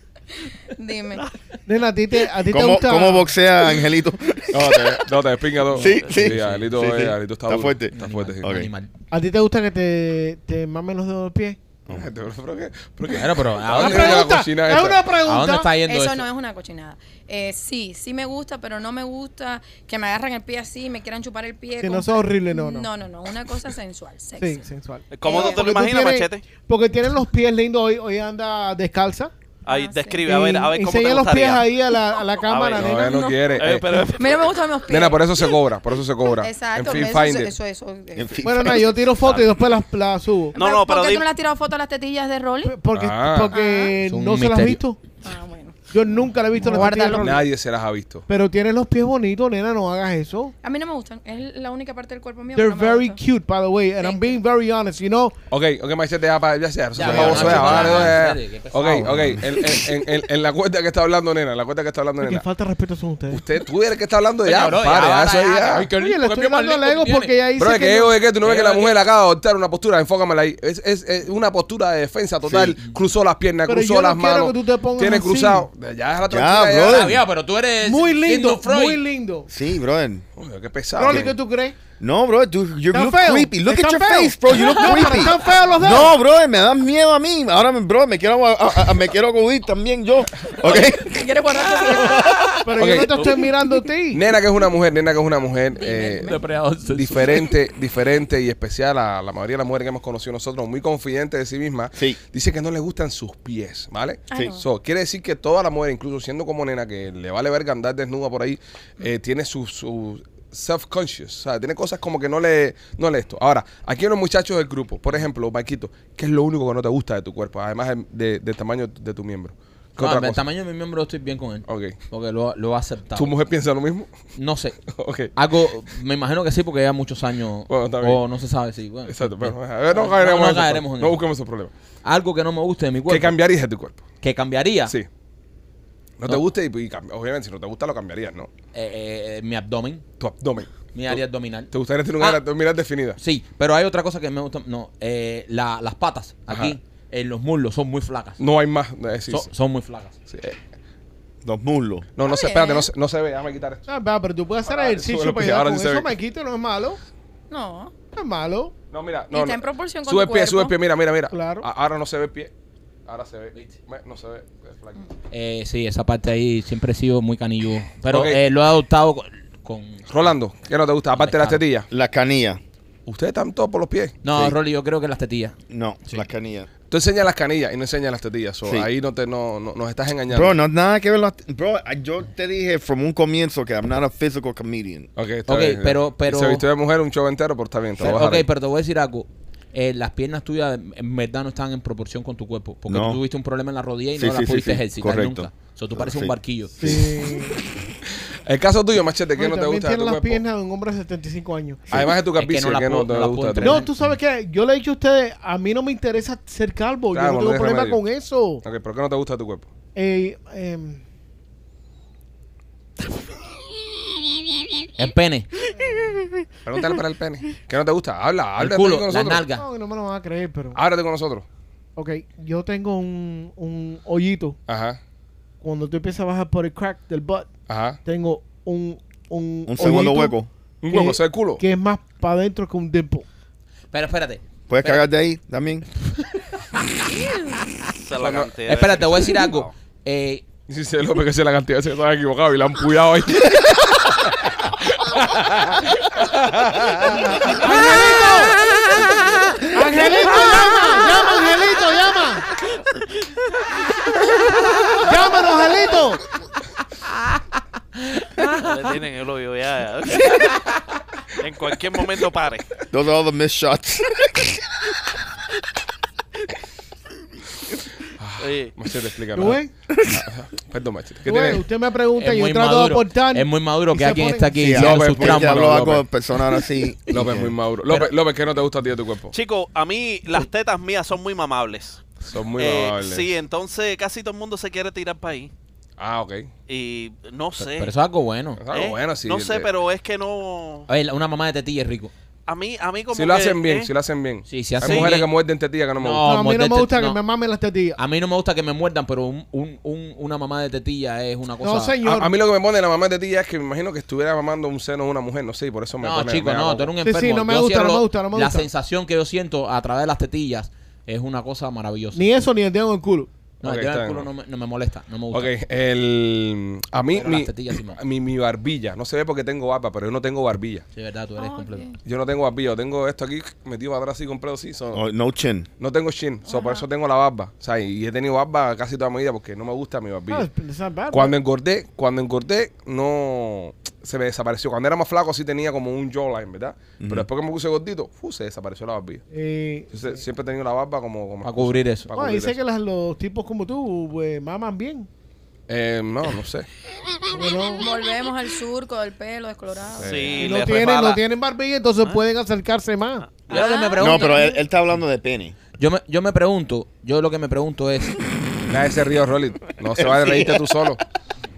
Dime. Nena, a ti te, a ti te ¿Cómo, gusta. ¿Cómo boxea Angelito? No, te, no, te despinga todo. Sí, sí. Angelito, Sí, sí. eh, Angelito está, Está duro. fuerte. Está fuerte, sí. Ok. animal. ¿A ti te gusta que te, te mamen los dedos del pie? ¿Pero qué? ¿Pero qué? Bueno, pero ¿A ¿a dónde dónde, llega la Pregunta, cocina es esta? una a dónde pregunta. está yendo Eso eso? no es una cochinada. Eh, sí, sí me gusta, pero no me gusta que me agarran el pie así, me quieran chupar el pie. Que no con- sea horrible, no, no. No, no, no. Una cosa sensual, sexy. Sí, sensual. ¿Cómo no te lo Eh, Porque tú imaginas, tienes- Machete? Porque tienen los pies lindos hoy, hoy anda descalza. Ahí, Ah, sí. describe, a ver, a ver cómo te Enseña los pies gustaría. ahí a la, a la cámara, ver, No, nena. ella no No. quiere. Eh, eh. pero, Mira, me gustan los pies. Nena, por eso se cobra, por eso se cobra. Exacto. En eso, fin, find eso, it. eso, eso, eh. En fin. Bueno, no, yo tiro fotos y después las las subo. No, no, pero ¿Por qué di- tú no le has tirado foto a las tetillas de Rolly? P- Porque, Ah. porque Es un no se las has misterio. visto. Ah, bueno. Yo nunca la he visto. en la Guárdalo. tía. Nadie se las ha visto. Pero tienes los pies bonitos, nena, no hagas eso. A mí no me gustan. Es la única parte del cuerpo mío que They're no me very gusta. cute, by the way, and I'm Thank being very honest, you know. Ok, ok, Machete, ya para. Ya sea, Ya, ya, ya, baboso, Nacho, ya, vale, ya, vale, en serio, qué Ok, pesado, ok. man. En, en- en- en- en la cuenta que está hablando, nena, en la cuenta que está hablando, Que nena. falta de respeto son ustedes. Usted, tú eres el que está hablando de ya, Coño, bro, pare, ya, ahora eso ya, ya. ay, qué Oye, rico, le qué estoy pie más dando al lindo ego que porque tiene. ya hice Bro, es que que ego no- Eh, de que tú no ves que la Ego de mujer acaba de adoptar una postura, enfócamela ahí. Es, es- es una postura de defensa total. Cruzó las piernas, Pero cruzó yo no las quiero manos. que tú te pongas tiene así. cruzado. Ya, déjala tranquila, ya, brother. Ah, ya, pero tú eres Muy lindo, Sigmund Freud. muy lindo. Sí, brother. Coño, qué pesado. Rolly, ¿qué tú crees? No, bro, dude, you Está look feo. creepy. Look Está at your feo. face, bro. You look No, pero creepy. están feos los dedos. No, bro, me dan miedo a mí. Ahora, bro, me quiero, a- a- a- me quiero acudir también yo. ¿Ok? ¿Te quieres guardar tu tiempo? Pero Ok. yo no te estoy mirando a ti. Nena que es una mujer, nena que es una mujer eh, Depredador sexual. diferente, diferente y especial a la mayoría de las mujeres que hemos conocido nosotros, muy confiante de sí misma. Sí. Dice que no le gustan sus pies, ¿vale? Ah, Sí. no. So, quiere decir que toda la mujer, incluso siendo como nena, que le vale verga andar desnuda por ahí, eh, tiene su, su self-conscious, o sea, tiene cosas como que no le, no le esto. Ahora, aquí hay unos muchachos del grupo, por ejemplo, Marquito, ¿qué es lo único que no te gusta de tu cuerpo, además de- de- del tamaño de tu miembro? ¿Qué No, el otra cosa? Ah, pues, tamaño de mi miembro estoy bien con él. Ok. Porque lo, lo ha aceptado. ¿Tu mujer piensa lo mismo? No sé. ok. Algo, me imagino que sí, porque ya muchos años. Bueno, está bien. O no se sabe si. bueno. Exacto, pero a ver, no caeremos, no en, caeremos esos problemas. en No eso. busquemos esos problemas. Algo que no me guste de mi ¿Qué cuerpo. cambiarías de tu cuerpo? que cambiaría. Sí. No, te No. gusta y, y cam- obviamente si no te gusta lo cambiarías, ¿no? Eh, eh, mi abdomen. Tu abdomen. Mi ¿Tú- área abdominal. ¿Te gustaría tener una Ah. abdominal definida? Sí, pero hay otra cosa que me gusta. No, eh, la- las patas. Aquí, en los muslos, son muy flacas. No hay más. eh, sí, son, sí. son muy flacas. Sí, eh, Los muslos. No, no Está sé, espérate, bien. no se, no se ve, déjame quitar esto. No, va, pero tú puedes hacer Ahora, sube ejercicio los para pies, ayudar ahora con sí se eso, ve. Maquito, no es malo. No. No es malo. No, mira, Y no, está no. en proporción con Sube el tu pie, sube el cuerpo. pie, mira, mira, mira. Claro. A- ahora no se ve el pie. Ahora se ve. Ve, No se ve. es flaquito. Mm. Eh, sí, esa parte ahí siempre he sido muy canilludo. Pero Ok. eh, lo he adoptado con. con- Rolando, ¿qué no te gusta? Aparte de las Claro. tetillas. Las canillas. Ustedes están todos por los pies. no, Sí. Rolly, yo creo que las tetillas. No, las canillas. Tú enseñas las canillas y no enseñas las tetillas. so, Sí. Ahí no te, no, no- nos estás engañando. Bro, no nada que ver. las- Bro, yo te dije from un comienzo que I'm not a physical comedian. Ok, está Ok, bien. pero- pero- Se vistió de mujer un show entero, pero está bien. te lo Pero- voy a ok, dejar ahí. pero te voy a decir algo. Eh, las piernas tuyas en verdad no están en proporción con tu cuerpo. Porque No. tú tuviste un problema en la rodilla y Sí, no sí, las sí, pudiste sí, ejercitar correcto. Ah, nunca. O sea, tú pareces un Sí. barquillo. Sí. El caso tuyo, Machete, ¿qué Oye, no te también gusta de tiene tu las cuerpo? Ah, piernas de un hombre de 75 años. Además de tu Es que no capicio, la ¿qué no puedo- te no la gusta? de tu puedo No, cuerpo? tú sabes que yo le he dicho a ustedes, a mí no me interesa ser calvo. Claro, yo no no tengo hay problema remedio. Ah. con eso. Ok, ¿pero qué no te gusta de tu cuerpo? Eh, em, El pene, Pregúntale para el pene. ¿Qué no te gusta? Habla, el habla culo, con la nosotros. nalga. no, no me lo van a creer, pero... Háblate con nosotros. Ok, yo tengo un, un hoyito. Ajá, Cuando tú empiezas a bajar por el crack del butt, ajá. tengo un... Un, Un hoyito segundo hueco. Un que- hueco, eso es el culo. Que es más para adentro que un dimple. Pero espérate. Puedes Pero- cagar de ahí también. Se la Eh, cantidad de- Espérate, te voy a decir algo. Eh, Dice López que se la cantidad se estaba equivocado y la han puyado ahí. ¡Angelito, llama! ¡Llama, Angelito, llama! ¡Llámanos, Angelito! Le tienen el hoyo ya. en cualquier momento pare. Those are all the missed shots. Oye, Machete, explícame. ¿Lo ven? Perdón, Machete. Ah. ¿Qué Lo ven, tiene? Usted me pregunta es y yo muy trato de maduro. aportar. Es muy maduro y que se alguien ponen- está aquí Sí, pues, diciendo López, sus porque trampas. habló López. algo de personal así. López, Y- muy maduro. López, López, ¿qué no te gusta a ti de tu cuerpo? chico, a mí las tetas mías son muy mamables. Son muy Eh, amables. Sí, entonces casi todo el mundo se quiere tirar para ahí. Ah, ok. Es Y no sé. Pero eso es algo bueno. algo ¿eh? bueno, sí. no sé, de- pero es que no. A ver, una mamá de tetilla es rico. A mí, a mí como Si lo que, hacen bien, ¿eh? si lo hacen bien. Sí, si Hay hacen mujeres bien. que muerden tetillas que Oh, no me No. gustan. No, a mí no me mordete- gusta que no. me mamen las tetillas. A mí no me gusta que me muerdan, pero un- un- un- una mamá de tetilla es una cosa. No, señor. A, a mí lo que me pone la mamá de tetilla es que me imagino que estuviera mamando un seno de una mujer, no sé, y por eso Ah, pues me No, pone. chico, me da no, como- tú eres un Sí, sí, enfermo. no me Yo gusta, no me lo- gusta, no me La gusta. sensación que yo siento a través de las tetillas es una cosa maravillosa. Ni eso ni el dedo en el culo. No, Ok, el dedo en está el culo bien. no me, no me molesta, no me gusta. Ok, el, a mí Pero mi, las tetillas sí me- mi, mi barbilla, no se ve porque tengo barba, pero yo no tengo barbilla. Sí, verdad, tú eres completo. Yo no tengo barbilla, yo tengo esto aquí metido para atrás así completo así. so- Oh, no chin. No tengo chin, so, por eso tengo la barba. O sea, y he tenido barba casi toda mi vida porque no me gusta mi Ah, barbilla. it's- it's not bad, Cuando engordé, cuando engordé, no se me desapareció. Cuando era más flaco sí tenía como un jawline, ¿verdad? Pero después que me puse gordito, fu, se desapareció la barbilla. bro. Eh, Entonces, siempre he tenido la barba como... como Para cubrir eso. para no, cubrir dice eso. que las- los tipos como tú pues, maman bien. Eh, no, no sé. Volvemos al surco del pelo descolorado. Sí, Y le no tienen, resbala. no tienen barbilla, entonces pueden acercarse más. Yo lo que me pregunto, No, pero él, él está hablando de pene. Ah. yo, me, yo me pregunto, yo lo que me pregunto es, Nadie se ríe, Rolly. No se va a reírte tú solo.